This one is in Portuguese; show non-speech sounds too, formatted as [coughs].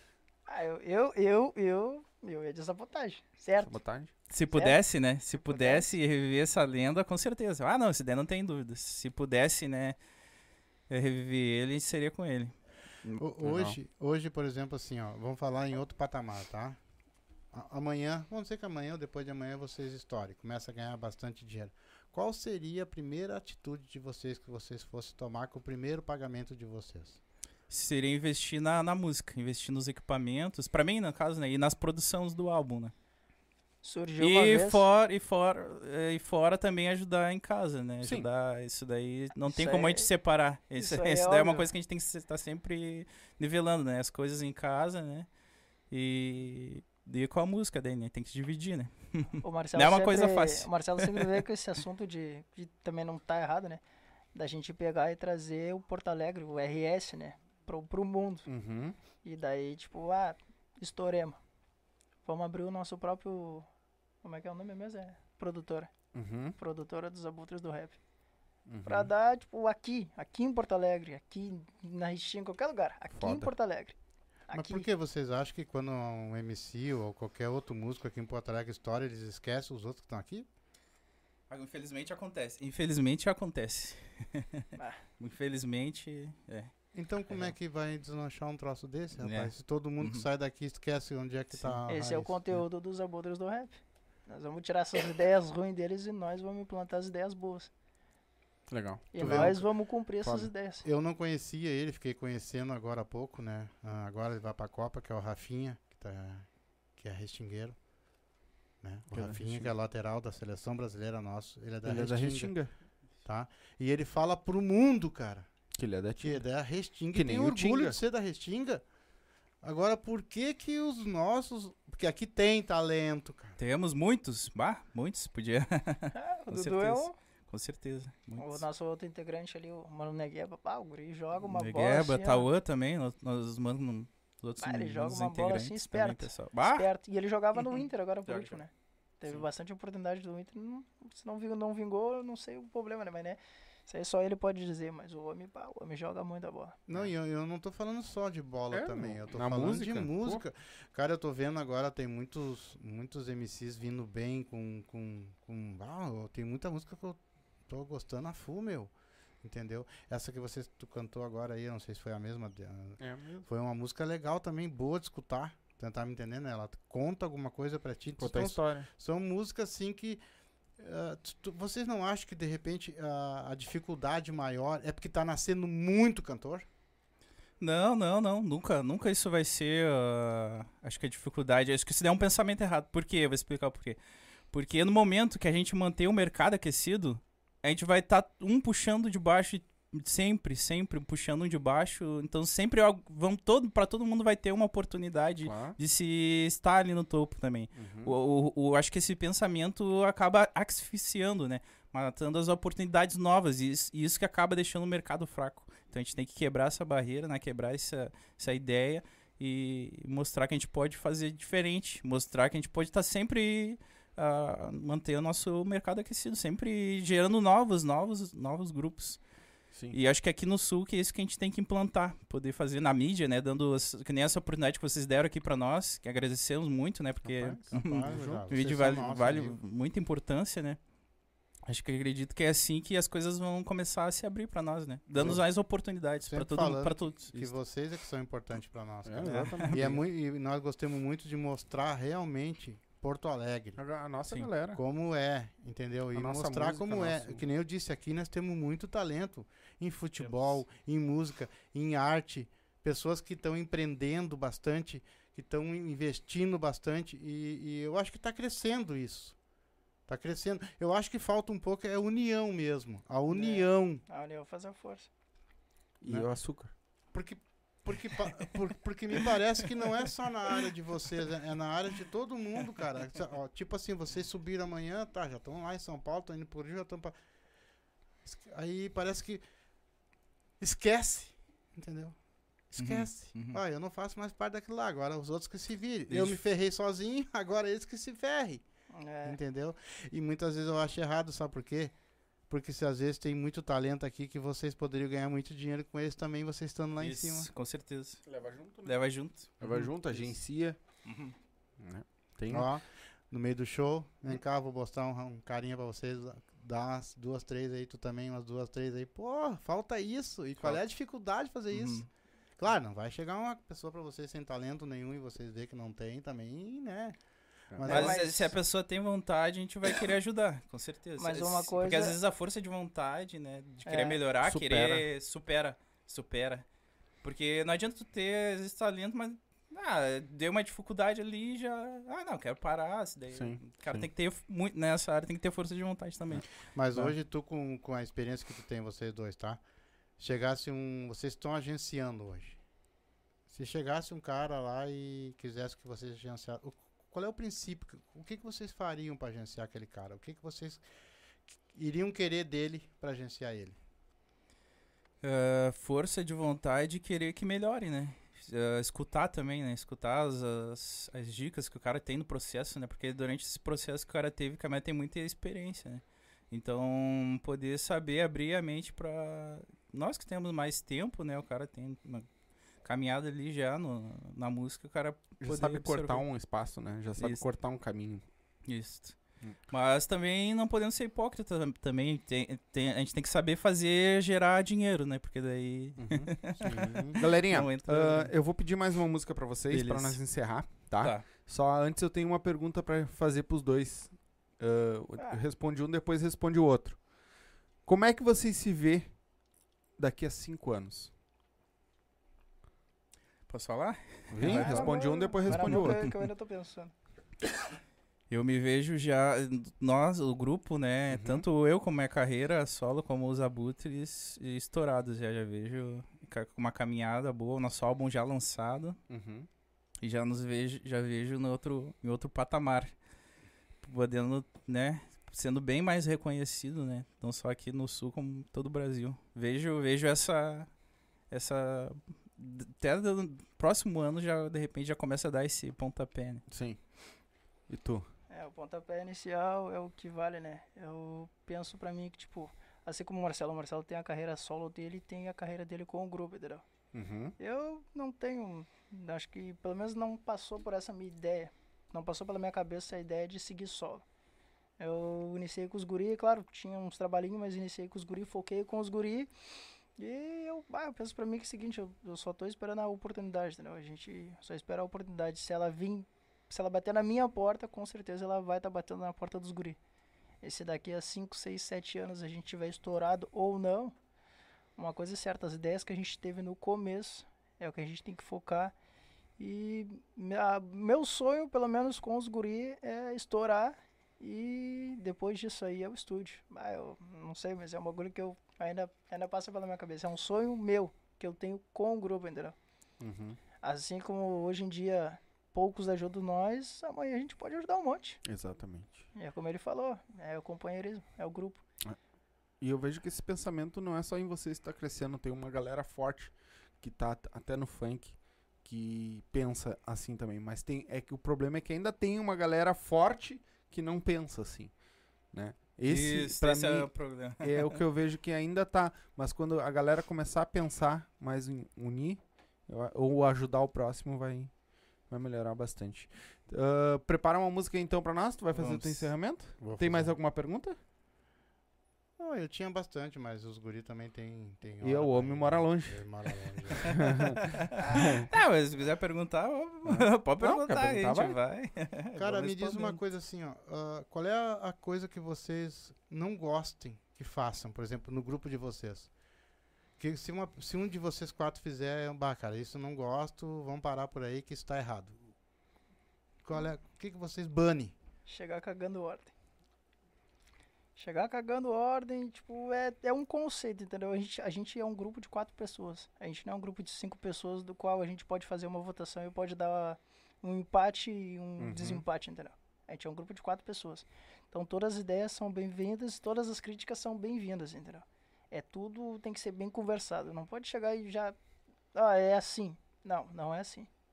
Ah, eu, eu, eu, eu, eu ia de sabotagem, certo? Sabotagem. Se pudesse, né? Se pudesse reviver essa lenda, com certeza. Ah, não, esse daí não tem dúvidas. Se pudesse, né, reviver ele, seria com ele. O- hoje, hoje, por exemplo, assim, ó, vamos falar em outro patamar, tá? A- Amanhã, vamos dizer que amanhã ou depois de amanhã vocês estourem, começa a ganhar bastante dinheiro. Qual seria a primeira atitude de vocês que vocês fossem tomar com o primeiro pagamento de vocês? Seria investir na, na música, investir nos equipamentos. Pra mim, no caso, né? E nas produções do álbum, né? Surgiu uma E vez, fora, e, fora, eh, e fora também ajudar em casa, né? Sim. Ajudar isso daí. Não tem Isso como a aí- gente separar. Isso, isso é isso daí é uma coisa que a gente tem que estar sempre nivelando, né? As coisas em casa, né? E, e com a música daí, né? Tem que se dividir, né? o [laughs] Marcelo não é uma sempre- coisa fácil. O Marcelo sempre veio com esse assunto de, de também não tá errado, né? Da gente pegar e trazer o Porto Alegre, o RS, né? Pro, pro mundo. Uhum. E daí, tipo, ah, estouremos. Vamos abrir o nosso próprio. Como é que é o nome mesmo? É produtora. Uhum. Produtora dos abutres do rap. uhum. Pra dar, tipo, aqui, aqui em Porto Alegre, aqui na Restinga, em qualquer lugar. Aqui em Foda. Porto Alegre. Mas Aqui. por que vocês acham que quando um MC ou qualquer outro músico aqui em Porto Alegre estoura, eles esquecem os outros que estão aqui? Infelizmente acontece. Infelizmente acontece. Ah. [laughs] Infelizmente, é. Então como é que vai deslanchar um troço desse, É. rapaz? Se todo mundo que Uhum. sai daqui esquece onde é que Sim. tá a Esse é o né? conteúdo dos abutres do rap. Nós vamos tirar essas ideias ruins deles e nós vamos implantar as ideias boas. Legal. E Tu vê, nós vamos cumprir essas ideias. Eu não conhecia ele, fiquei conhecendo agora há pouco, né? Ah, agora ele vai pra Copa, que é o Rafinha, que, tá, que é restingueiro. Né? O Que é Rafinha, Restinga. que é lateral da seleção brasileira nosso. Ele é da, Ele é da Restinga, Restinga. tá? E ele fala pro mundo, cara, Que ele é da que é Tinga. da Restinga Que e tem nem o orgulho Tinga. de ser da Restinga. Agora, por que que os nossos... Porque aqui tem talento, cara. Temos muitos, bah, muitos, podia, Ah, [laughs] o Com Dudu é certeza. um, com certeza. o Muitos. nosso outro integrante ali, o Mano Negueba. Pá, o guri joga uma bola Negueba, assim, ó, Tauã também, nós, nós mandamos os outros Ah, ele joga os uma bola assim, integrantes também, esperto. pessoal. Bah, esperto. E ele jogava no Inter agora por último, né? Teve Sim. bastante oportunidade do Inter. Não, se não vingou, não vingou, eu não sei o problema, né? Mas né? Isso aí só ele pode dizer, mas o homem, pá, o homem joga muito a bola. Não, e eu, eu não tô falando só de bola É, também, eu tô falando música, de pô. música. Cara, eu tô vendo agora, tem muitos, muitos MCs vindo bem com. com, com ah, tem muita música que eu tô gostando a full, meu. Entendeu? Essa que você tu cantou agora aí, eu não sei se foi a mesma. ah, É mesmo. Foi uma música legal também, boa de escutar. Tentar me entender, né? Ela conta alguma coisa pra ti. Contar a São- história. são músicas assim que. Ah, tu- tu- vocês não acham que de repente a dificuldade maior é porque tá nascendo muito cantor? Não, não, não. Nunca, nunca isso vai ser. ah, acho que a dificuldade. Acho que isso é um pensamento errado. Por quê? Eu vou explicar o porquê. Porque no momento que a gente manter o mercado aquecido, a gente vai estar um puxando de baixo e sempre, sempre puxando um de baixo. Então sempre vão todo para todo mundo vai ter uma oportunidade Claro. de se estar ali no topo também. Uhum. O, o- o- acho que esse pensamento acaba asfixiando, né? Matando as oportunidades novas. E isso, e isso que acaba deixando o mercado fraco. Então a gente tem que quebrar essa barreira, né? Quebrar essa, essa ideia e mostrar que a gente pode fazer diferente. Mostrar que a gente pode estar sempre. ah, manter o nosso mercado aquecido, sempre gerando novos, novos, novos grupos. Sim. E acho que aqui no Sul que é isso que a gente tem que implantar, poder fazer na mídia, né, dando as- que nem essa oportunidade que vocês deram aqui pra nós, que agradecemos muito, né, porque Rapaz, [laughs] Rapaz, [laughs] o vídeo vale, nossos vale muita importância, né? Acho que acredito que é assim que as coisas vão começar a se abrir pra nós, né? Dando mais oportunidades pra sempre todo para todos. Que Isso. vocês é que são importantes pra nós. É. E, é muito, e nós gostamos muito de mostrar realmente Porto Alegre. A nossa Sim. galera. Como é, entendeu? E A mostrar música, como é. nosso- Que nem eu disse aqui, nós temos muito talento em futebol, em música, em arte. Pessoas que estão empreendendo bastante, que estão investindo bastante. E, e eu acho que está crescendo isso. Está crescendo. Eu acho que falta um pouco é a união mesmo. A união. A União faz a força. E né? o açúcar. Porque, porque, por- porque me parece que não é só na área de vocês, é, é na área de todo mundo, cara. Ó, tipo assim, vocês subiram amanhã, tá, já estão lá em São Paulo, estão indo por Rio, já estão pra... Aí parece que esquece, entendeu? Esquece. uhum. Ah, eu não faço mais parte daquilo lá, agora os outros que se virem. Eu Isso. me ferrei sozinho, [laughs] agora eles que se ferrem. É, Entendeu? E muitas vezes eu acho errado, sabe por quê? Porque se às vezes tem muito talento aqui que vocês poderiam ganhar muito dinheiro com eles também, vocês estando lá Isso, em cima. Com certeza. Leva junto, Leva junto. Leva Uhum. junto, agencia. Uhum. né? Tem. Ó, no meio do show, vem cá, vou mostrar um, um carinha pra vocês. Dá umas duas, três aí, tu também, umas duas, três aí. Pô, falta isso. E qual é a dificuldade de fazer isso? Uhum. Claro, não vai chegar uma pessoa pra vocês sem talento nenhum e vocês ver que não tem também, né? Mas, É, Mas, mas- se a pessoa tem vontade, a gente vai querer ajudar, com certeza. Mas uma Porque às coisa- vezes a força de vontade, né? De querer É. melhorar, Supera. querer. Supera. Supera. Porque não adianta tu ter, às vezes, talento, mas. Ah, deu uma dificuldade ali e já. Ah, não, quero parar. isso Daí, Sim, o cara sim. tem que ter muito. Nessa área tem que ter força de vontade também. mas Tá. hoje tu, com, com a experiência que tu tem, vocês dois, tá? Chegasse um. Vocês estão agenciando hoje. Se chegasse um cara lá e quisesse que vocês agenciassem. Qual é o princípio? O que, que vocês fariam pra agenciar aquele cara? O que, que vocês iriam querer dele pra agenciar ele? Ah, força de vontade e querer que melhore, né? Ah, escutar também, né? Escutar as, as, as dicas que o cara tem no processo, né? Porque durante esse processo que o cara teve, o cara tem muita experiência, né? Então, poder saber abrir a mente pra... Nós que temos mais tempo, né? O cara tem uma caminhada ali já no, na música, o cara Já sabe cortar um espaço, né? Já sabe Isso. cortar um caminho. Isso. Hum. Mas também não podemos ser hipócritas tam- também. Tem, tem- a gente tem que saber fazer gerar dinheiro, né? Porque daí... [laughs] Sim. Galerinha, ah, eu vou pedir mais uma música pra vocês pra nós encerrar, tá? Tá. Só antes eu tenho uma pergunta pra fazer pros dois. Ah, Ah. Responde um, depois responde o outro. Como é que vocês se vê daqui a cinco anos? Posso falar? Vem, Vai, responde um, depois responde o outro. Que eu ainda tô pensando. [coughs] Eu me vejo já, nós, o grupo, né? Uhum. Tanto eu como minha carreira solo, como os abutres estourados. Já, já vejo uma caminhada boa, nosso álbum já lançado. Uhum. E já nos vejo, já vejo no outro, em outro patamar. Podendo, né? Sendo bem mais reconhecido, né? Não só aqui no sul, como todo o Brasil. Vejo, vejo essa. Essa. Até no próximo ano já, de repente, já começa a dar esse pontapé, né? Sim. E tu? É, o pontapé inicial é o que vale, né? Eu penso pra mim que, tipo, assim como o Marcelo, o Marcelo tem a carreira solo dele e tem a carreira dele com o grupo, entendeu? Uhum. Eu não tenho, acho que pelo menos não passou por essa minha ideia. Não passou pela minha cabeça a ideia de seguir solo. Eu iniciei com os guri, claro, tinha uns trabalhinhos, mas iniciei com os guri, foquei com os guri. E eu, ah, eu penso pra mim que é o seguinte, eu, eu só tô esperando a oportunidade, entendeu? A gente só espera a oportunidade. Se ela vir, se ela bater na minha porta, com certeza ela vai estar batendo na porta dos guri. E se daqui a 5, 6, 7 anos a gente tiver estourado ou não, uma coisa é certa, as ideias que a gente teve no começo é o que a gente tem que focar. E minha- meu sonho, pelo menos com os guri, é estourar E depois disso aí é o estúdio. Ah, eu não sei, mas é um bagulho que eu ainda, ainda passa pela minha cabeça. É um sonho meu que eu tenho com o grupo, entendeu? Uhum. Assim como hoje em dia poucos ajudam nós, amanhã a gente pode ajudar um monte. Exatamente. E é como ele falou, é o companheirismo, é o grupo. E eu vejo que esse pensamento não é só em vocês que está crescendo, tem uma galera forte que tá at- até no funk que pensa assim também, mas tem é que o problema é que ainda tem uma galera forte que não pensa assim, né? Esse Isso, pra esse mim é o problema. é o que eu [laughs] vejo que ainda tá, mas quando a galera começar a pensar mais em unir ou ajudar o próximo vai vai melhorar bastante. Ah, prepara uma música então pra nós, tu vai fazer o Vamos. teu encerramento? Vou Tem mais fazer. alguma pergunta? Não, eu tinha bastante, mas os guri também tem. tem E o homem mora longe. Ele mora longe. [laughs] Ah, mas se quiser perguntar, [laughs] pode Não, perguntar, a perguntar, gente vai. [laughs] Cara, me diz uma coisa assim, ó. ah, qual é a, a coisa que vocês não gostem que façam, por exemplo, no grupo de vocês? Que se, uma, se um de vocês quatro fizer, bah, cara, isso eu não gosto, vamos parar por aí que isso tá errado. Qual é, o que, que vocês banem? Chegar cagando ordem. Chegar cagando ordem, tipo, é, é um conceito, entendeu? A gente, a gente é um grupo de quatro pessoas. A gente não é um grupo de cinco pessoas do qual a gente pode fazer uma votação e pode dar um empate e um Uhum. desempate, entendeu? A gente é um grupo de quatro pessoas. Então todas as ideias são bem-vindas, todas as críticas são bem-vindas, entendeu? É tudo tem que ser bem conversado. Não pode chegar e já. Ah, é assim. Não, não é assim.